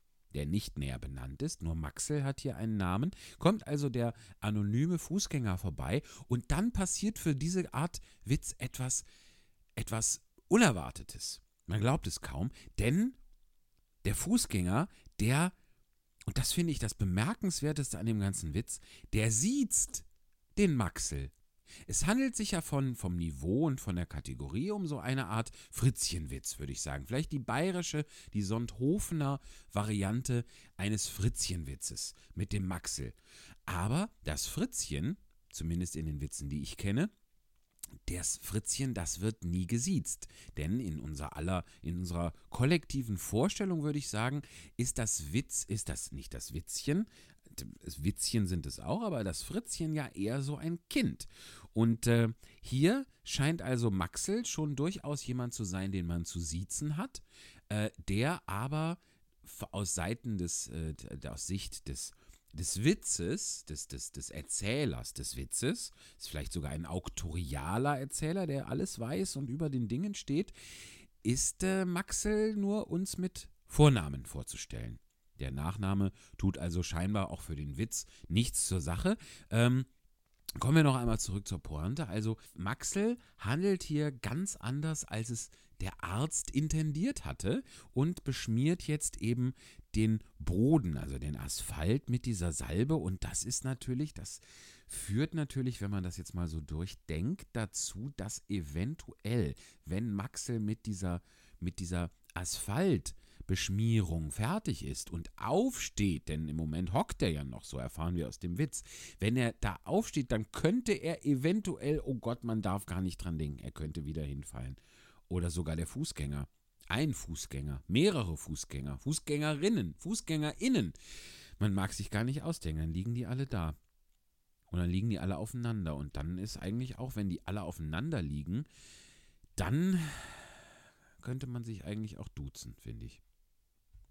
der nicht näher benannt ist, nur Maxel hat hier einen Namen, kommt also der anonyme Fußgänger vorbei und dann passiert für diese Art Witz etwas, etwas Unerwartetes. Man glaubt es kaum, denn der Fußgänger, der, und das finde ich das Bemerkenswerteste an dem ganzen Witz, der sieht den Maxel. Es handelt sich ja von, vom Niveau und von der Kategorie um so eine Art Fritzchenwitz, würde ich sagen. Vielleicht die bayerische, die Sonthofener Variante eines Fritzchenwitzes mit dem Maxel. Aber das Fritzchen, zumindest in den Witzen, die ich kenne, das Fritzchen, das wird nie gesiezt. Denn in unserer aller, in unserer kollektiven Vorstellung würde ich sagen, ist das Witz, ist das nicht das Witzchen, Witzchen sind es auch, aber das Fritzchen ja eher so ein Kind. Und äh, hier scheint also Maxel schon durchaus jemand zu sein, den man zu siezen hat, äh, der aber f- aus Seiten des, äh, d- aus Sicht des des Witzes, des, des, des Erzählers des Witzes, ist vielleicht sogar ein auktorialer Erzähler, der alles weiß und über den Dingen steht, ist äh, Maxel nur uns mit Vornamen vorzustellen. Der Nachname tut also scheinbar auch für den Witz nichts zur Sache. Ähm, kommen wir noch einmal zurück zur Pointe. Also Maxel handelt hier ganz anders, als es der Arzt intendiert hatte und beschmiert jetzt eben den Boden, also den Asphalt mit dieser Salbe. Und das ist natürlich, das führt natürlich, wenn man das jetzt mal so durchdenkt, dazu, dass eventuell, wenn Maxel mit dieser, mit dieser Asphaltbeschmierung fertig ist und aufsteht, denn im Moment hockt er ja noch, so erfahren wir aus dem Witz. Wenn er da aufsteht, dann könnte er eventuell, oh Gott, man darf gar nicht dran denken, er könnte wieder hinfallen. Oder sogar der Fußgänger. Ein Fußgänger, mehrere Fußgänger, Fußgängerinnen, Fußgängerinnen. Man mag sich gar nicht ausdenken, dann liegen die alle da. Und dann liegen die alle aufeinander. Und dann ist eigentlich auch, wenn die alle aufeinander liegen, dann könnte man sich eigentlich auch duzen, finde ich.